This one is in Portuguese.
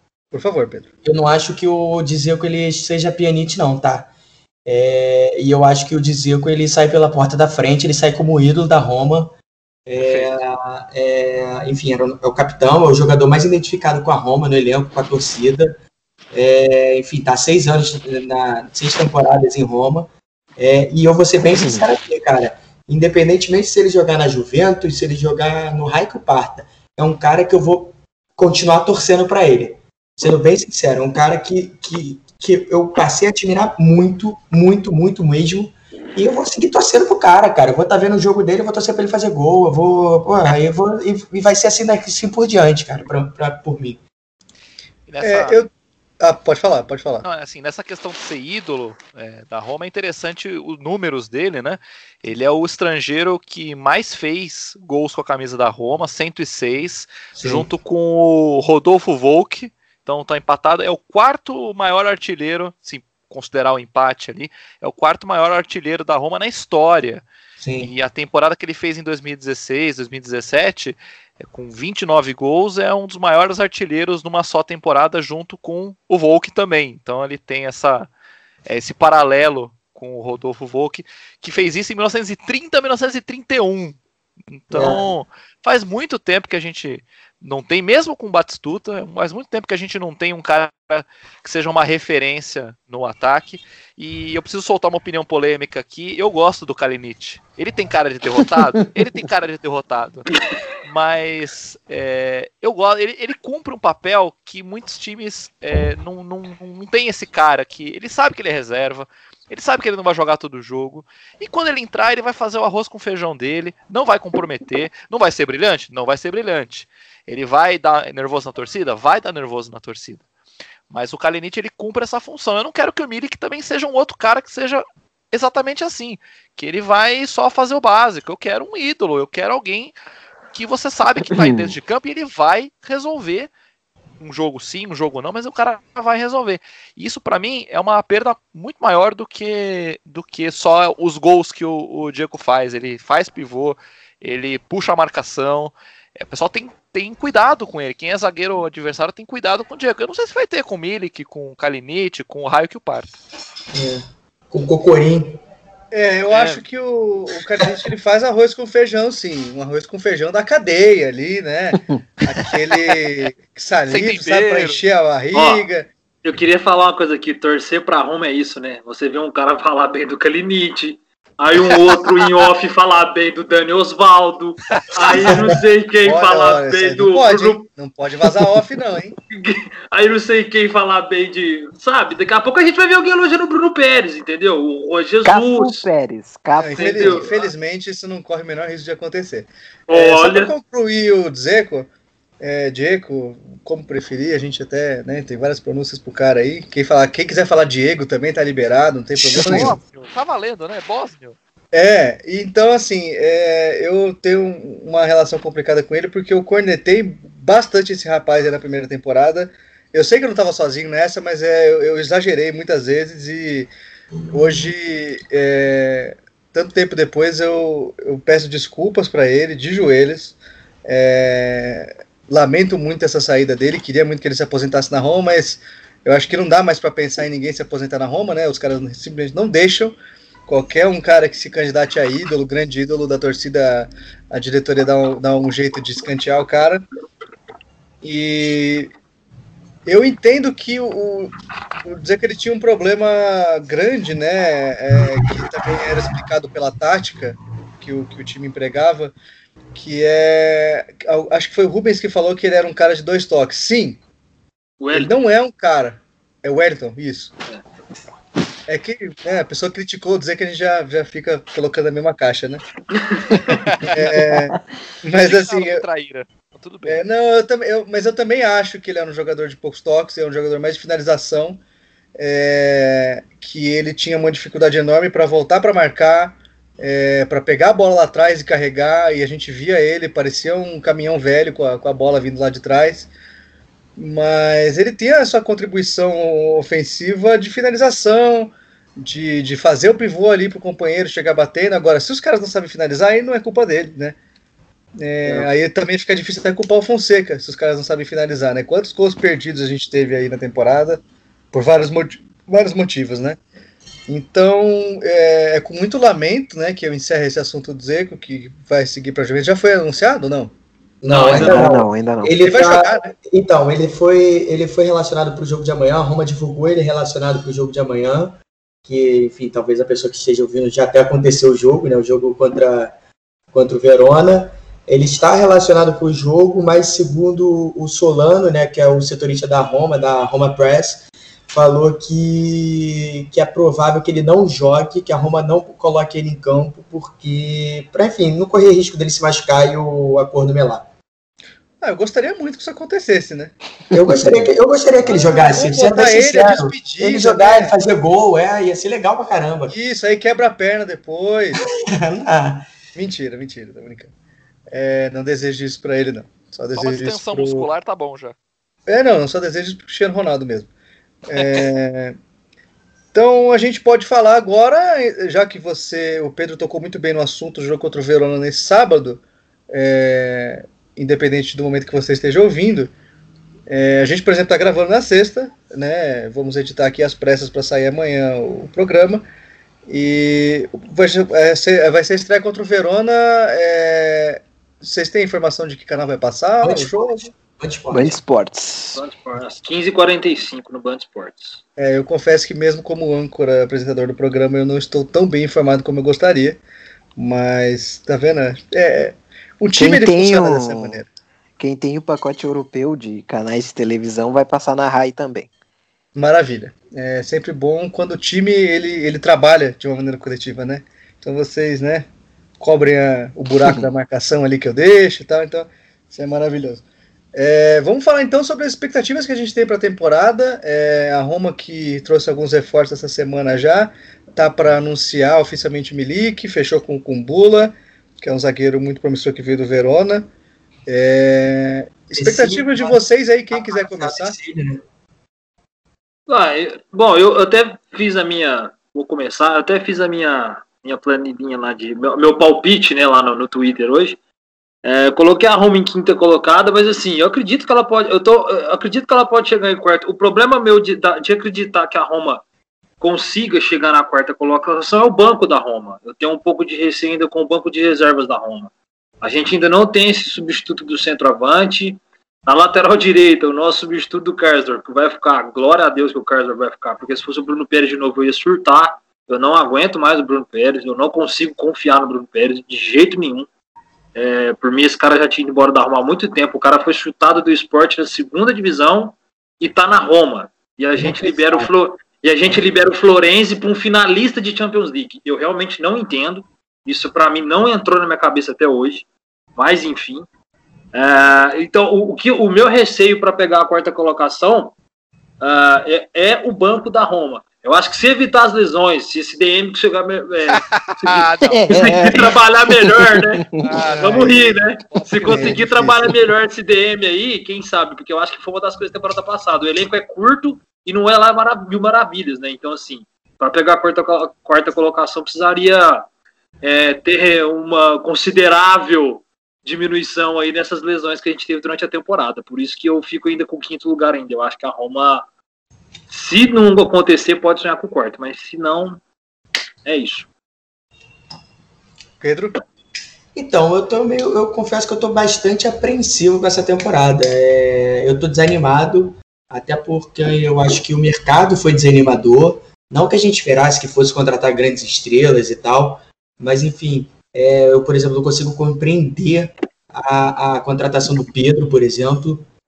Por favor, Pedro. Eu não acho que o Dzeko ele seja pianite, não, tá? É, e eu acho que o Dzeko ele sai pela porta da frente, ele sai como ídolo da Roma. É, é, enfim, era o, é o capitão, é o jogador mais identificado com a Roma no elenco, com a torcida. É, enfim, tá seis anos, na, seis temporadas em Roma. É, e eu vou ser bem sincero aqui, cara. Independentemente se ele jogar na Juventus, se ele jogar no Raio Parta, é um cara que eu vou continuar torcendo para ele. Sendo bem sincero, é um cara que, que, que eu passei a admirar muito, muito, muito mesmo. E eu vou seguir torcendo pro cara, cara. Eu vou estar tá vendo o jogo dele, eu vou torcer pra ele fazer gol. Eu vou. Pô, eu vou. E, vai ser assim daqui assim por diante, cara, pra, pra por mim. É, eu... Ah, pode falar, pode falar. Não, assim, nessa questão de ser ídolo é, da Roma é interessante os números dele, né? Ele é o estrangeiro que mais fez gols com a camisa da Roma, 106, Sim. junto com o Rodolfo Volk, então tá empatado. É o quarto maior artilheiro, se considerar o empate ali, é o quarto maior artilheiro da Roma na história. Sim. E a temporada que ele fez em 2016, 2017, é, com 29 gols, é um dos maiores artilheiros numa só temporada, junto com o Volk também. Então ele tem essa, é, esse paralelo com o Rodolfo Volk, que fez isso em 1930, 1931. Então, é. faz muito tempo que a gente não tem, mesmo com o Batistuta, faz muito tempo que a gente não tem um cara que seja uma referência no ataque. E eu preciso soltar uma opinião polêmica aqui. Eu gosto do Kalinic. Ele tem cara de derrotado? ele tem cara de derrotado. Mas é, eu gosto. Ele, ele, cumpre um papel que muitos times é, não, não, não tem esse cara que ele sabe que ele é reserva. Ele sabe que ele não vai jogar todo o jogo. E quando ele entrar, ele vai fazer o arroz com feijão dele. Não vai comprometer. Não vai ser brilhante? Não vai ser brilhante. Ele vai dar nervoso na torcida? Vai dar nervoso na torcida. Mas o Kalinic ele cumpre essa função. Eu não quero que o Milik também seja um outro cara que seja exatamente assim, que ele vai só fazer o básico. Eu quero um ídolo, eu quero alguém que você sabe que tá aí dentro de campo e ele vai resolver um jogo sim, um jogo não, mas o cara vai resolver. E isso para mim é uma perda muito maior do que do que só os gols que o, o Diego faz. Ele faz pivô, ele puxa a marcação. É, o pessoal tem tem cuidado com ele. Quem é zagueiro adversário tem cuidado com o Diego. Eu não sei se vai ter com o Milik, com o Kalinic, com o Raio que o parta. É. Com o Cocorim. É, eu é. acho que o, o Kalinic ele faz arroz com feijão, sim. Um arroz com feijão da cadeia ali, né? Aquele salido, sabe, pra encher a barriga. Ó, eu queria falar uma coisa aqui. Torcer pra Roma é isso, né? Você vê um cara falar bem do Kalinic, Aí um outro em off falar bem do Dani Osvaldo. Aí não sei quem olha, falar olha, bem do. Não pode, Bruno... não pode vazar off, não, hein? Aí não sei quem falar bem de. Sabe? Daqui a pouco a gente vai ver alguém elogiando o Bruno Pérez, entendeu? O Jesus. Cafu Pérez. Cafu. Não, infelizmente, isso não corre o menor risco de acontecer. Olha. É, só pra concluir o Zeco, é, Diego, como preferir, a gente até né, tem várias pronúncias pro cara aí. Quem, falar, quem quiser falar Diego também tá liberado, não tem problema nenhum. Tá valendo, né? Bósnio. É, então assim, é, eu tenho uma relação complicada com ele porque eu cornetei bastante esse rapaz na primeira temporada. Eu sei que eu não estava sozinho nessa, mas é, eu, eu, exagerei muitas vezes e hoje, é, tanto tempo depois, eu, eu peço desculpas para ele de joelhos. É, lamento muito essa saída dele, queria muito que ele se aposentasse na Roma, mas eu acho que não dá mais para pensar em ninguém se aposentar na Roma, né? Os caras simplesmente não deixam. Qualquer um cara que se candidate a ídolo, grande ídolo da torcida, a diretoria dá um, dá um jeito de escantear o cara. E eu entendo que o, o dizer que ele tinha um problema grande, né? É, que também era explicado pela tática que o, que o time empregava que é. Acho que foi o Rubens que falou que ele era um cara de dois toques. Sim. Ele não é um cara. É o Wellington, isso. É que né, a pessoa criticou dizer que a gente já, já fica colocando a mesma caixa, né? é, mas assim. Eu, traíra. Tudo bem. É, não, eu, eu, mas eu também acho que ele é um jogador de poucos toques, é um jogador mais de finalização. É, que ele tinha uma dificuldade enorme para voltar para marcar, é, para pegar a bola lá atrás e carregar, e a gente via ele, parecia um caminhão velho com a, com a bola vindo lá de trás. Mas ele tinha a sua contribuição ofensiva de finalização, de, de fazer o pivô ali para o companheiro chegar batendo. Agora, se os caras não sabem finalizar, aí não é culpa dele, né? É, é. Aí também fica difícil até culpar o Fonseca, se os caras não sabem finalizar, né? Quantos gols perdidos a gente teve aí na temporada, por vários, vários motivos, né? Então, é, é, com muito lamento, né, que eu encerro esse assunto do Zeco, que vai seguir para a Juventus. Já foi anunciado ou não? Não, ainda, ainda não. não. ainda não. Ele, ele vai tá, jogar, né? Então, ele foi, ele foi relacionado para o jogo de amanhã. A Roma divulgou ele relacionado para o jogo de amanhã. Que, enfim, talvez a pessoa que esteja ouvindo já até aconteceu o jogo, né? O jogo contra, contra o Verona. Ele está relacionado para o jogo, mas segundo o Solano, né, que é o setorista da Roma, da Roma Press, falou que, que é provável que ele não jogue, que a Roma não coloque ele em campo, porque, para enfim, não correr risco dele se machucar e o acordo melar. Ah, eu gostaria muito que isso acontecesse, né? Eu gostaria que, eu gostaria que ele jogasse. Ele, sincero, ele, ele jogar, né? ele fazer gol, é, ia ser legal pra caramba. Isso, aí quebra a perna depois. mentira, mentira, tô brincando. É, não desejo isso pra ele, não. Só desejo só uma extensão pro... muscular tá bom já. É, não, só desejo isso pro Cristiano Ronaldo mesmo. É, então a gente pode falar agora, já que você, o Pedro tocou muito bem no assunto jogo contra o Verona nesse sábado, é, independente do momento que você esteja ouvindo. É, a gente, por exemplo, está gravando na sexta, né? Vamos editar aqui as pressas para sair amanhã o programa. E vai ser, vai ser estreia contra o Verona. É, vocês têm informação de que canal vai passar? jogo? Band Esportes. Band Esportes. Band Esportes. 15h45 no Band Esportes. É, eu confesso que mesmo como âncora, apresentador do programa, eu não estou tão bem informado como eu gostaria. Mas, tá vendo? É, o time ele funciona o... dessa maneira. Quem tem o pacote europeu de canais de televisão vai passar na RAI também. Maravilha. É sempre bom quando o time ele, ele trabalha de uma maneira coletiva, né? Então vocês, né, cobrem a, o buraco da marcação ali que eu deixo e tal. Então, isso é maravilhoso. É, vamos falar então sobre as expectativas que a gente tem para a temporada. É, a Roma que trouxe alguns reforços essa semana já, tá para anunciar oficialmente Milik, fechou com o Kumbula, que é um zagueiro muito promissor que veio do Verona. É, expectativas de vocês aí, quem quiser começar. Ah, eu, bom, eu até fiz a minha, vou começar, até fiz a minha minha planilhinha lá de meu, meu palpite, né, lá no, no Twitter hoje. É, coloquei a Roma em quinta colocada, mas assim, eu acredito que ela pode. Eu, tô, eu acredito que ela pode chegar em quarto. O problema meu de, de acreditar que a Roma consiga chegar na quarta colocação é o banco da Roma. Eu tenho um pouco de receio ainda com o banco de reservas da Roma. A gente ainda não tem esse substituto do centroavante. Na lateral direita, o nosso substituto do Karsdorp, que vai ficar, glória a Deus que o Karsdorp vai ficar, porque se fosse o Bruno Pérez de novo, eu ia surtar. Eu não aguento mais o Bruno Pérez, eu não consigo confiar no Bruno Pérez de jeito nenhum. É, por mim, esse cara já tinha ido embora da Roma há muito tempo. O cara foi chutado do esporte na segunda divisão e tá na Roma. E a gente libera o e a gente libera o Florenzi para um finalista de Champions League. Eu realmente não entendo. Isso para mim não entrou na minha cabeça até hoje. Mas enfim. É, então, o, o, que o meu receio para pegar a quarta colocação uh, é, é, o banco da Roma. Eu acho que se evitar as lesões, se esse DM chegar, é, ah, conseguir trabalhar melhor, né? Ah, Vamos rir, né? Se conseguir é trabalhar melhor esse DM aí, quem sabe? Porque eu acho que foi uma das coisas da temporada passada. O elenco é curto e não é lá mil maravilhas, né? Então, assim, para pegar a quarta, quarta colocação, precisaria é, ter uma considerável diminuição aí nessas lesões que a gente teve durante a temporada. Por isso que eu fico ainda com o quinto lugar ainda. Eu acho que a Roma se não acontecer, pode sonhar com o quarto, mas se não, é isso. Pedro? Então, eu tô meio, eu confesso que eu tô bastante apreensivo com essa temporada. É, eu tô desanimado, até porque eu acho que o mercado foi desanimador. Não que a gente esperasse que fosse contratar grandes estrelas e tal, mas enfim, É, eu, por exemplo, não consigo compreender a, a contratação do Pedro, por exemplo.